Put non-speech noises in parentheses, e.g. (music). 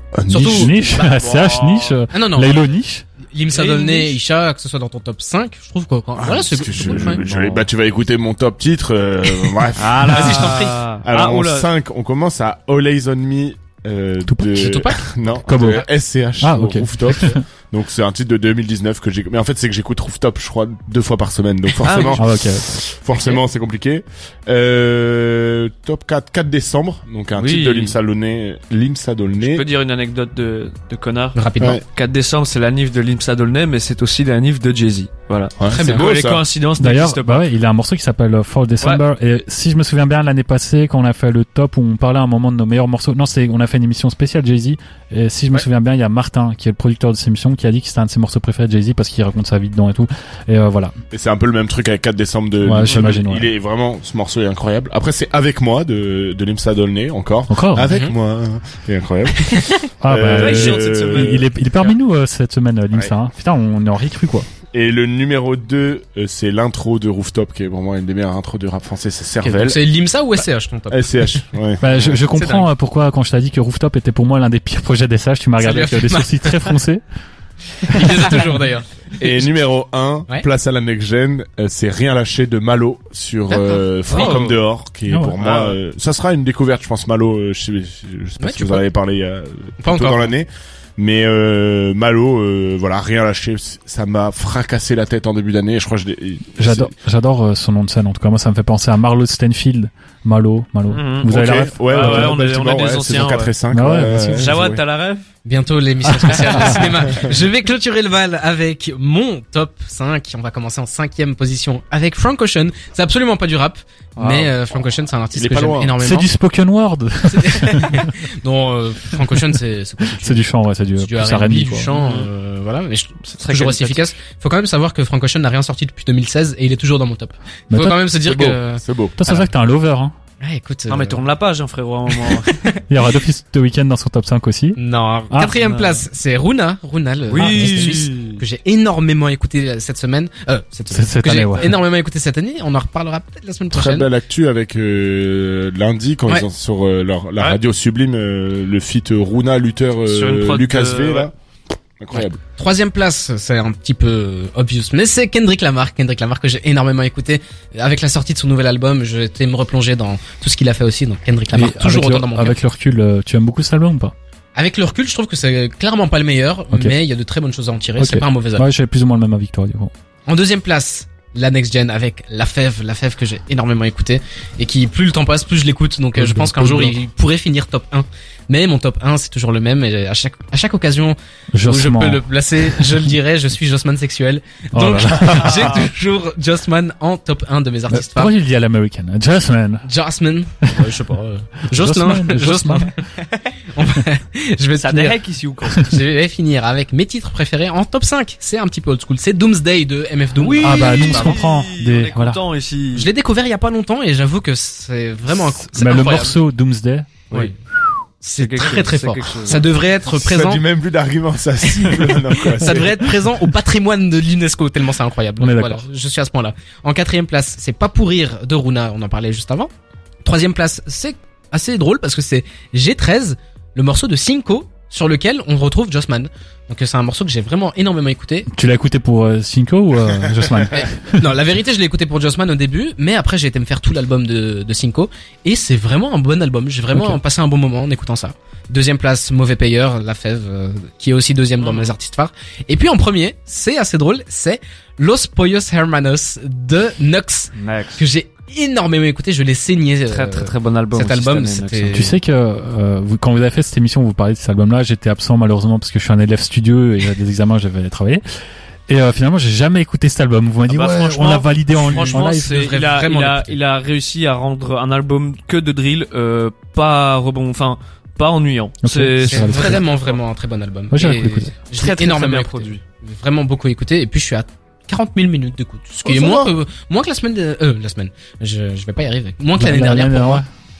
Un Surtout- niche. Niche, Bah, (laughs) niche, euh, Ah non non. Laylo, niche. Limsa niche. Isha, que ce soit dans ton top 5, je trouve quand- Ah, voilà, c'est que je, cool, je- je- bah, tu vas écouter mon top titre. euh, (laughs) bref. Ah là. Vas-y, je t'en prie. Ah, Alors oh en là. 5, on commence à All Eyes on Me. Euh, Tupac. de... Tupac (laughs) Non, Kobo. de SCH Ah, ok. Rooftop. Donc c'est un titre de 2019 que j'ai. Mais en fait c'est que j'écoute Rooftop, je crois, deux fois par semaine. Donc forcément, Ah, ok. forcément c'est compliqué. Euh, top 4, 4 décembre. Donc un Oui. titre de Limsa Dolnay. Limsa Je Dolnay. peux dire une anecdote de, de connard. Rapidement. Ouais. 4 décembre, c'est la nif de Limsa Dolnay, mais c'est aussi la nif de Jay-Z. Voilà. Ouais, Très bien. beau les ça. coïncidences D'ailleurs, n'existent bah pas. ouais, il a un morceau qui s'appelle euh, For December. Et si je me souviens bien, l'année passée, quand on a fait le top où on parlait à un moment de nos meilleurs morceaux, non, c'est, on a fait une émission spéciale Jay-Z. Et si je me Ouais. souviens bien, il y a Martin, qui est le producteur de cette émission, qui a dit que c'était un de ses morceaux préférés de Jay-Z parce qu'il raconte sa vie dedans et tout. Et euh, voilà. Et c'est un peu le même truc avec 4 décembre de Ouais, j'imagine, ouais. Il est vraiment, ce morceau est incroyable. Après c'est Avec moi de, de Limsa Dolnay encore. Encore. Avec Mhm. moi. Il est incroyable. (laughs) Ah, bah, Euh, semaine. il est, il est parmi nous euh, cette semaine, euh, Limsa. hein. Putain, on aurait cru quoi. Et le numéro 2, euh, c'est l'intro de Rooftop, qui est vraiment une des meilleures intros de rap français, c'est Cervelle. c'est Limsa ou SCH ton top? SCH, ouais. Bah, je, je C'est comprends euh, pourquoi quand je t'ai dit que Rooftop était pour moi l'un des pires projets d'SH, tu m'as regardé avec euh, des sourcils très foncés. (laughs) Il les a toujours d'ailleurs. Et (laughs) numéro 1, Ouais. place à la next gen, euh, c'est Rien lâché de Malo sur euh, Froid Oh. comme dehors, qui est Ah ouais. pour moi, Ah ouais. euh, ça sera une découverte, je pense, Malo, euh, je sais, je sais pas Ouais, si tu vous peux. en avez parlé il y a Pas encore. dans l'année. Mais euh, Malo, euh, voilà, rien lâché, c- ça m'a fracassé la tête en début d'année. Je crois que je l'ai- J'adore, j'adore euh, son nom de scène. En tout cas, moi, ça me fait penser à Marlo Stenfield. Malo, Malo. Mhm. Vous avez la ref Ouais, Ah ouais, ouais, on est- Baltimore, on est des ouais, anciens, saison 4 ouais. et 5. Ah ouais, bien sûr. Jawad, t'as la rêve Bientôt l'émission spéciale (laughs) de cinéma. Je vais clôturer le bal avec mon top 5. On va commencer en cinquième position avec Frank Ocean. C'est absolument pas du rap, mais euh, Frank Ocean c'est un artiste est que pas j'aime loin. énormément. C'est du spoken word. (laughs) Non, euh, Frank Ocean c'est c'est du chant, ouais, c'est du, C'est du plus R&B, du quoi. chant, Mhm. euh, voilà. Mais je- c'est très toujours aussi efficace. Faut quand même savoir que Frank Ocean n'a rien sorti depuis 2016 et il est toujours dans mon top. Faut quand même se dire C'est beau, que. c'est beau. toi, c'est vrai que t'es un lover, hein. Ouais, écoute. Non mais euh, tourne la page hein, frérot à un moment. (laughs) Il y aura d'office de week-end dans son top 5 aussi. Non. Ah, Quatrième non. place, c'est Runa, Runa, le artiste suisse que j'ai énormément écouté euh, cette semaine. Euh, cette semaine. Cette- que année, ouais. énormément écouté cette année. On en reparlera peut-être la semaine Très prochaine. belle actu avec euh, lundi quand Ouais. ils ont sur euh, leur, la Ouais. radio sublime euh, le feat Runa Luther euh, Lucas euh, V là. Ouais. Incroyable. Troisième place, c'est un petit peu obvious, mais c'est Kendrick Lamar. Kendrick Lamar que j'ai énormément écouté. Avec la sortie de son nouvel album, j'ai été me replonger dans tout ce qu'il a fait aussi. Donc Kendrick Lamar, Et toujours autant le, dans mon cœur. avec le recul, euh, tu aimes beaucoup cet album ou pas? Avec le recul, je trouve que c'est clairement pas le meilleur, mais il y a de très bonnes choses à en tirer. C'est pas un mauvais album. Ouais, j'ai plus ou moins le même avec toi, du coup. En deuxième place, la Next Gen avec La Fève, La Fève que j'ai énormément écouté et qui plus le temps passe, plus je l'écoute. Donc euh, je pense qu'un jour il pourrait finir top 1. Mais mon top 1 c'est toujours le même et à chaque à chaque occasion où je Jossman. peux le placer, je le dirais, je suis Jossman sexuel. Oh Donc (laughs) j'ai toujours Jossman en top 1 de mes Euh, artistes phares. Pourquoi le dis à l'américaine? Jossman. Jossman, ouais, je sais pas. euh, Jocelyn, Jossman. (laughs) On va- je vais Ça finir, dérèque ici ou quoi? Je vais finir avec mes titres préférés en top 5. C'est un petit peu old school. C'est Doomsday de MF Doom. Ah bah, nous, on se Pardon. comprend. on Des- voilà. ici. Je l'ai découvert il y a pas longtemps et j'avoue que c'est vraiment c'est Mais le incroyable. morceau Doomsday, Oui. C'est très chose, très fort. Ça devrait être Ça présent. dit même plus d'arguments, ça (laughs) Ça devrait être présent au patrimoine de l'UNESCO tellement c'est incroyable. Donc, voilà, je suis à ce point-là. En quatrième place, c'est pas pour rire de Runa, on en parlait juste avant. Troisième place, c'est assez drôle parce que c'est G13, le morceau de Cinco sur lequel on retrouve Jossman. Donc euh, c'est un morceau que j'ai vraiment énormément écouté. tu l'as écouté pour euh, Cinco ou euh, (laughs) Jossman non, la vérité, je l'ai écouté pour Jossman au début, mais après j'ai été me faire tout l'album de, de Cinco et c'est vraiment un bon album. J'ai vraiment passé un bon moment en écoutant ça. Deuxième place, Mauvais Payeur, La Fève, euh, qui est aussi deuxième dans mes artistes phares. Et puis en premier, c'est assez drôle, c'est Los Pollos Hermanos de Nux, Next. que j'ai énormément écouté. Je l'ai saigné. euh, Très très très bon album. cet album, c'était-. Tu sais que euh, vous, quand vous avez fait cette émission, vous parlez de cet album-là, j'étais absent malheureusement parce que je suis un élève studieux et des examens, j'avais travaillé. Et euh, finalement, j'ai jamais écouté cet album. Vous m'avez dit, Ah bah, ouais, franchement- on l'a validé en, en Franchement, live. il a, il a, l'écouter. il a réussi à rendre un album que de drill, euh, pas rebond, enfin, pas ennuyant. C'est, vraiment vraiment un très bon album. Moi, Très, l'ai très, énormément très bien écouté. produit. Vraiment beaucoup écouté. Et puis je suis à 40 000 minutes d'écoute. Ce qui Oh, est ça moins que, moins que la semaine de, euh, la semaine. Je, je vais pas y arriver. Moins que l'année La- dernière l'année pour moi.